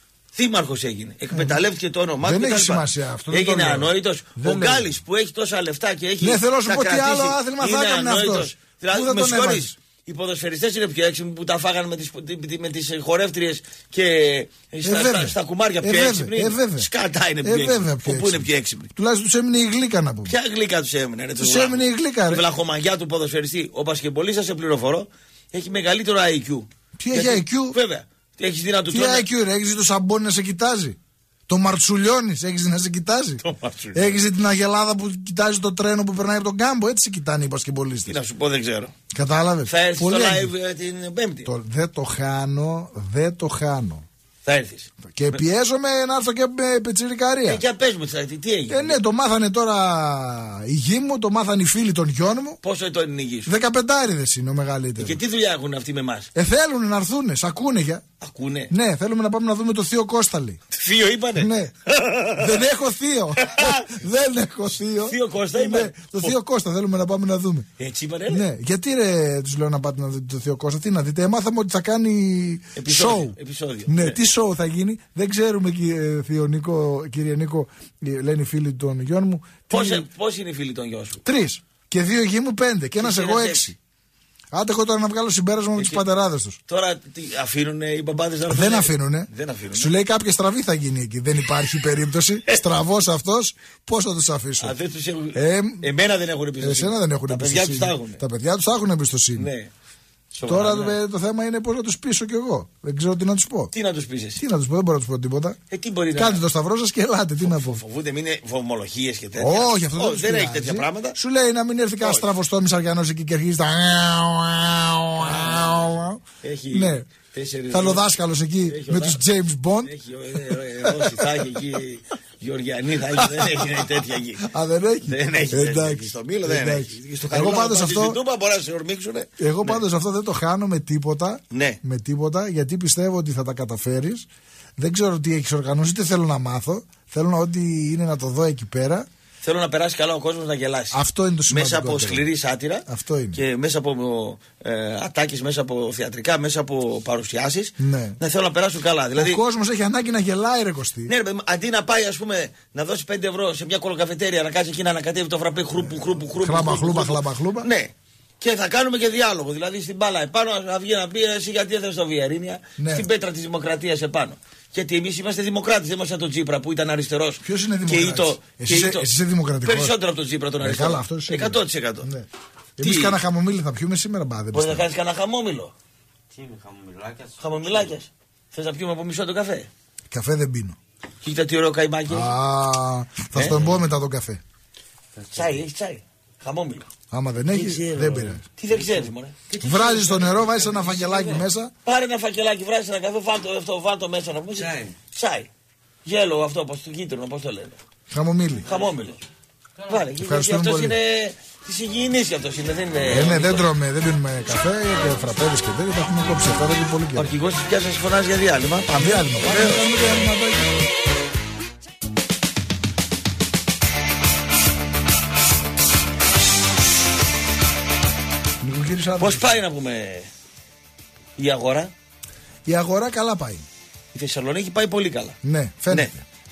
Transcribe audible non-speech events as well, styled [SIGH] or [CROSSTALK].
Δήμαρχο έγινε. Εκμεταλλεύτηκε το όνομά Δεν του. έχει κτλ. σημασία αυτό, δεν Έγινε το λέω. ανόητος. Δεν Ο λέω. Γκάλης που έχει τόσα λεφτά και έχει. Ναι, θέλω να σου τα πω τι κρατήσει, άλλο άθλημα θα είναι έκανε ανόητος. αυτός. Δηλαδή, Πού θα με τον συγχωρείς, έβαζες; Οι ποδοσφαιριστές είναι πιο έξυπνοι που τα φάγανε με τις, με τις χορεύτριες και στα, βέβαια. στα, στα κουμάρια Ε, πιο βέβαια, έξυπνοι. ε, βέβαια. Σκάτα είναι Ε, πιο βέβαια, έξυπνοι. πιο Πού είναι έξυπνοι. πιο έξυπνοι; Τουλάχιστον τους έμεινε η γλύκα να πούμε. Ποια γλύκα τους έμεινε, ρε, Τους έμεινε η γλύκα, ρε. Η βλαχομαγιά του ποδοσφαιριστή. Ο Πασχεμπολίστα σε πληροφορώ έχει μεγαλύτερο IQ. Τι έχει IQ? Βέβαια. Τι έχεις δει να του Τι τρώνε. IQ, ρε, έχεις δει το σαμπόνι να σε κοιτάζει; Το μαρτσουλιώνεις, έχεις δει να σε κοιτάζει. Το Μαρτσουλιώνης. Έχεις δει την Αγελάδα που κοιτάζει το τρένο που περνάει από τον κάμπο. Έτσι σε κοιτάνε οι Τι πασκεμπολίστε. να σου πω, δεν ξέρω. Κατάλαβες. Θα έρθεις στο live ε, την Πέμπτη. Το, δεν το χάνω, δεν το χάνω. Θα έρθεις. Και πιέζομαι να έρθω και με πετσιρικαρία. Ε, και πες μου, τι, τι έγινε; Ε, ναι, το μάθανε τώρα οι γη μου, το μάθανε οι φίλοι των γιών μου. Πόσο ετών είναι η γη σου. Δεκαπεντάριδες είναι ο μεγαλύτερος. Και τι δουλειά έχουν αυτοί με εμάς; Ε, θέλουν να έρθουν, σ' ακούνε για. Ακούνε; Ναι, θέλουμε να πάμε να δούμε το θείο Κώσταλη. Θείο είπανε; Ναι. [LAUGHS] Δεν έχω θείο. [LAUGHS] Δεν έχω θείο. Θείο Κώστα Ναι, είπανε; Το θείο Κώστα θέλουμε να πάμε να δούμε. Έτσι είπανε. ρε. Ναι, γιατί ρε τους λέω να πάτε να δείτε το θείο Κώστα, τι να δείτε. Μάθαμε ότι θα κάνει Επεισόδιο, show. επεισόδιο. Ναι, Ναι. τι show θα γίνει. Δεν ξέρουμε, κύριε, θείο Νίκο, κύριε Νίκο, ε, λένε οι φίλοι των γιών μου. Πώς, πώς είναι οι φίλοι των γιο σου; Τρεις. Και δύο γη μου πέντε. Και ένας Και εγώ ένας έξι. Άντε έχω τώρα να βγάλω συμπέρασμα με τους και- πατεράδες τους. Τώρα τι, αφήνουν οι μπαμπάδες να έρθουν. Δεν αφήνουνε. Δεν αφήνουνε. Σου λέει κάποια στραβή θα γίνει εκεί. Δεν υπάρχει [LAUGHS] περίπτωση. Στραβός αυτός, πώς θα τους αφήσω; Α, δεν τους έχουν... Ε, Εμένα δεν έχουν εμπιστοσύνη. Εσένα δεν έχουν Τα παιδιά τους εμπιστοσύνη. τα έχουν. Τα παιδιά τους θα έχουν εμπιστοσύνη. Ναι. Τώρα Σοβαρά, ναι. το, το θέμα είναι πώ να του πείσω κι εγώ. Δεν ξέρω τι να του πω. Τι να του πει εσύ. Τι να του πω, δεν μπορώ να του πω τίποτα. Ε, τι μπορεί να Κάντε το σταυρό σα και ελάτε. Τι να πω. Φοβούνται, μην είναι βομολογίε και τέτοια. Όχι, αυτό δεν, τους δεν έχει πειράζει. τέτοια πράγματα. Σου λέει να μην έρθει κανένα Όχι. στραβοστό μισαριανό εκεί και αρχίζει τα. Έχει Ναι. τέσσερις- Θαλοδάσκαλο εκεί Έχει ο με δά- του James Bond. Έχει, ε, ε, ε, όσοι θα έχει εκεί. Γεωργιανή θα έχεις, δεν έχεις τέτοια εκεί. [LAUGHS] Α, δεν έχεις. Δεν έχεις. τέτοια Εντάξει. εκεί. Στο Μήλο δεν Εντάξει. έχεις. Στο Εγώ πάντως Στην αυτό. Τούμπα μπορείς να σε ορμήξουν. Εγώ πάντως αυτό δεν το χάνω με τίποτα. Ναι. Με τίποτα γιατί πιστεύω ότι θα τα καταφέρεις. Δεν ξέρω τι έχεις οργανώσει, ούτε θέλω να μάθω. Θέλω να ό,τι είναι να το δω εκεί πέρα. Θέλω να περάσει καλά ο κόσμος να γελάσει. Αυτό είναι το Μέσα από σημαντικότερο. σκληρή σάτυρα Αυτό είναι. και μέσα από ε, ατάκες, μέσα από θεατρικά, μέσα από παρουσιάσεις. Ναι. Να θέλω να περάσουν καλά. Δηλαδή, Ο κόσμος έχει ανάγκη να γελάει, ρε Κωστή. ναι, ρε, παιδί μου, αντί να πάει ας πούμε, να δώσει 5 ευρώ σε μια κολοκαφετέρια να κάτσει εκεί να ανακατεύει το φραπέ χρούπου, χρούπου, χρούπου. Χλάμπα, χρούπου, χλούπα, χρούπου. χλάμπα, χλούπα. Ναι. Και θα κάνουμε και διάλογο. Δηλαδή στην μπάλα επάνω να βγει να πει εσύ γιατί έθεσε το Βιερίνια, Ναι. στην πέτρα της δημοκρατίας επάνω. Γιατί εμείς είμαστε δημοκράτες, δεν είμαστε τον Τσίπρα που ήταν αριστερός. Ποιος είναι δημοκράτης; Εσύ είσαι- εσύ είσαι δημοκρατικός; Περισσότερο από τον Τσίπρα τον Ε, αριστερό. καλά, αυτό είναι 100%. Ναι. Τι; Εμείς κάνα χαμομήλι θα πιούμε σήμερα, μπα, δεν Μπορείς να πιστεύω. κάνεις κανένα χαμόμηλο; Τι είναι χαμομηλάκια. Χαμομηλάκια. Θες να πιούμε από μισό το καφέ; Καφέ δεν πίνω. Κοίτα τι ωραίο καϊμάκι. έχει. Α, θα Ε; στον πω μετά τον καφέ. Τσάι, έχει τσάι. Χαμόμηλο. Άμα δεν έχεις, ξέρω. δεν πειράζει. Τι δεν ξέρεις, μωρέ. Και τι Βράζεις ξέρεις, στο μωρέ. νερό, βάζεις ένα φακελάκι μέσα. Πάρε ένα φακελάκι, βράζεις ένα καφέ, βάλ το, αυτό, βάλ το μέσα να πούμε. Τσάι. Τσάι. Γέλο αυτό, πώς, το κίτρινο, πώ το λένε. Χαμομήλι. Χαμόμηλο. Βάλε, γιατί Ευχαριστούμε αυτός πολύ. είναι της υγιεινής κι αυτός είναι. Δεν είναι. Ε, ναι, δεν τρώμε, δεν πίνουμε καφέ και φραπέδες και τέτοια. Τα έχουμε κόψει αυτά εδώ και πολύ Ο καιρό. αρχηγός της πιάσας φωνάζει για διάλειμμα. Πάμε. Διάλειμμα. Πάμε να κάνουμε διαλυματάκι. Νοικοκύρης Πώς άδικος. πάει να πούμε η αγορά; Η αγορά καλά πάει. Η Θεσσαλονίκη πάει πολύ καλά. Ναι, φαίνεται.